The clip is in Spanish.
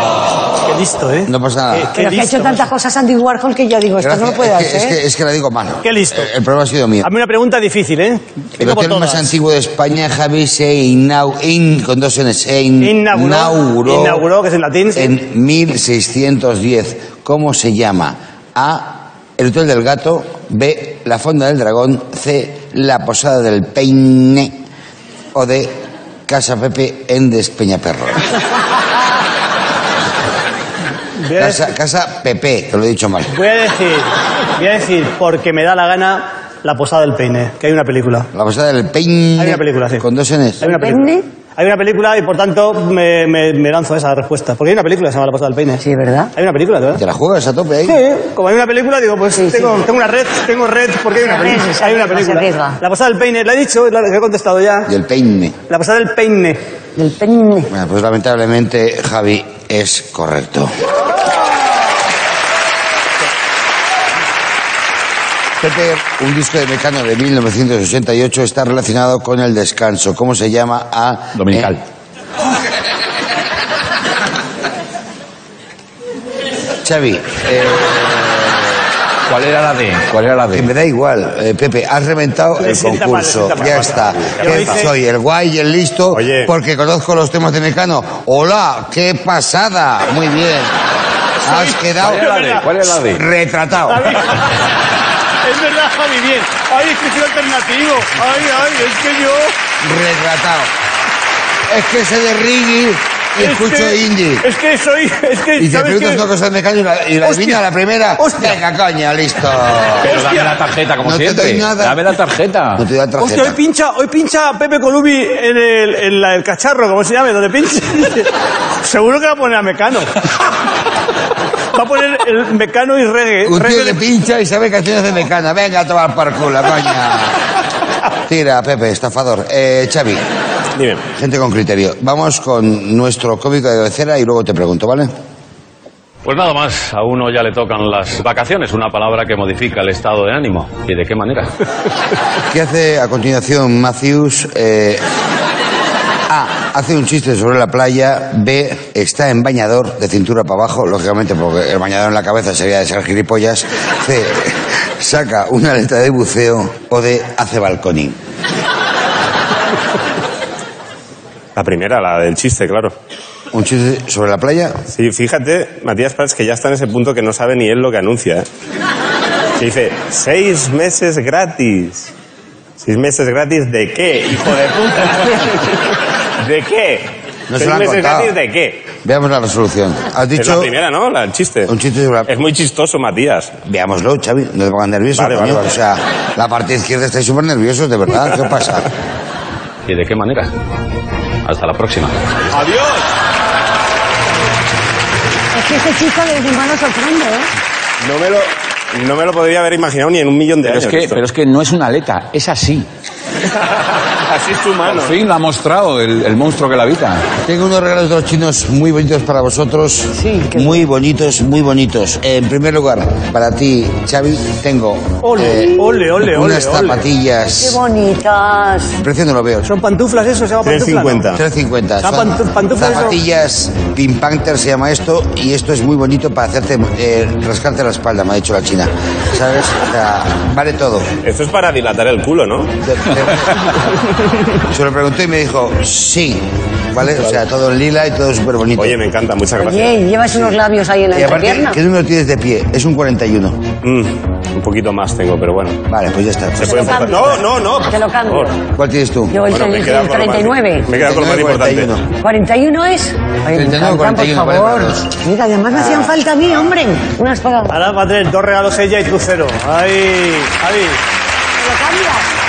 Qué listo, ¿eh? No pasa nada. Qué Pero que ha hecho listo. tantas cosas Andy Warhol que ya digo, esto no lo puede es, que, es, hacer. que, es que la digo mal. ¿eh? Qué listo. Eh, El problema ha sido mío. Hazme una pregunta difícil, ¿eh? El Vengo por hotel más todas. antiguo de España, Javi, se inau- in- con dos Ns, se in- Inauguró. Inauguró, que es en latín, sí. en 1610. ¿Cómo se llama? A. El Hotel del Gato. B. La Fonda del Dragón. C. La Posada del Peine. O D. Casa Pepe en Despeñaperro. Voy a- Casa, casa Pepe, te lo he dicho mal. Voy a decir, voy a decir, porque me da la gana, La Posada del Peine, que hay una película. La Posada del Peine. Hay una película, sí. Con dos Ns. Hay una película. ¿Peine? Hay una película y por tanto me, me- me lanzo a esa respuesta. Porque hay una película que se llama La Pasada del Peine. Sí, ¿verdad? Hay una película, ¿verdad? ¿Te la juegas a tope ahí? Sí, como hay una película, digo, pues Sí, sí. tengo, tengo una red, tengo red, porque hay una Se película. arriesga, se hay una arriesga, se película. arriesga. La pasada del peine, la he dicho, la la he contestado ya. Y el peine. La pasada del peine. Del peine. Bueno, pues lamentablemente, Javi, es correcto. Pepe, un disco de Mecano de 1988 está relacionado con el descanso. ¿Cómo se llama? A... Dominical. Eh, Xavi, eh, ¿Cuál era la D? ¿Cuál era la que D? me da igual. Eh, Pepe, has reventado el 60 palos, concurso. 60 palos. ya está. Yo lo Que hice. Soy el guay y el listo Oye. porque conozco los temas de Mecano. Hola, qué pasada. Muy bien. Has quedado ¿Cuál era la D? ¿Cuál era la D? retratado. Javi. es verdad, Javi, bien. Ay, es que soy alternativo. Ay, ay, es que yo... Retratado. Es que sé de Riggy y es escucho que- indie. Es que soy... Es que, Y te ¿sabes preguntas qué? una cosa de Mecano y la, y la Hostia. adivina a la primera. Hostia. Venga, coña, listo. Pero dame la tarjeta, como No te siempre. doy nada. Dame la tarjeta. No te da tarjeta. Hostia, hoy pincha, hoy pincha Pepe Colubi en el, en la- el cacharro, ¿cómo se llama? ¿Dónde pincha? Seguro que va a poner a Mecano. Va a poner el Mecano y reggae. Un tío reggae le pincha y sabe canciones de Mecano. Venga a tomar por culo, coña. Tira, Pepe, estafador. Eh, Xavi, Dime. gente con criterio. Vamos con nuestro cómico de cabecera y luego te pregunto, ¿vale? Pues nada más, a uno ya le tocan las vacaciones, una palabra que modifica el estado de ánimo. ¿Y de qué manera? ¿Qué hace a continuación Matthews? Eh, A. Hace un chiste sobre la playa. B. Está en bañador, de cintura para abajo, lógicamente, porque el bañador en la cabeza sería de ser gilipollas. C. Saca una letra de buceo. O D. Hace balconing. La primera, la del chiste, claro. Un chiste sobre la playa. Sí, fíjate, Matías Prats, que ya está en ese punto que no sabe ni él lo que anuncia. ¿eh? Que dice, seis meses gratis. ¿Seis meses gratis de qué, hijo de puta? ¿De qué? No se ¿Seis lo han meses contado. gratis de qué? Veamos la resolución. Has Es la dicho. primera, ¿no? La, el chiste. Un chiste sobre la. Es muy chistoso, Matías. Veámoslo, Xavi, no te pongas nervioso. Vale, vale, coño. vale. O sea, la parte izquierda estáis súper nerviosos, de verdad. ¿Qué os pasa? ¿Y de qué manera? Hasta la próxima. ¡Adiós! Es que ese chico de humano sorprende, ¿eh? No me lo, no me lo podría haber imaginado ni en un millón de Pero es, años. que, esto. pero es que no es una aleta, es así. Así es su Por mano. fin lo ha mostrado el, el monstruo que la habita. Tengo unos regalos de los chinos muy bonitos para vosotros. Sí, qué Muy bonitos, muy bonitos. En primer lugar, para ti, Xavi, tengo eh, Ole, ole, ole, ole, unas ole. Qué zapatillas. bonitas. El precio no lo veo. Son ¿Son pantuflas eso? ¿Se llama pantufla? 3.50. 3.50. Ah, pantu- Son pantuflas, zapatillas Pink Panther se llama esto y esto es muy bonito para hacerte eh, rascarte la espalda, me ha dicho la china. ¿Sabes? O sea, vale todo. Esto es para dilatar el culo, ¿no? De- de- Se lo pregunté y me dijo, sí. ¿Vale? O sea, todo en lila y todo súper bonito. Oye, me encanta, muchas gracias. Oye, llevas unos labios ahí en la Y aparte, entrepierna. ¿qué número tienes de pie? Es un 41. Mm, un poquito más tengo, pero bueno. Vale, pues ya está. Se puede lo empezar. cambio. No, no, no. por Te lo cambio. favor. ¿Cuál tienes tú? Yo el, Bueno, me el- queda el por lo más- ¿eh? 39. me queda por lo más 39, importante. 41 es. Ay, me 39, encantan, 41, por vale para favor. dos. Mira, además me hacían falta a mí, hombre. Unas para. ¿Lo Ahora va a tener dos regalos ella y tú cero. Ay, Javi. cambias?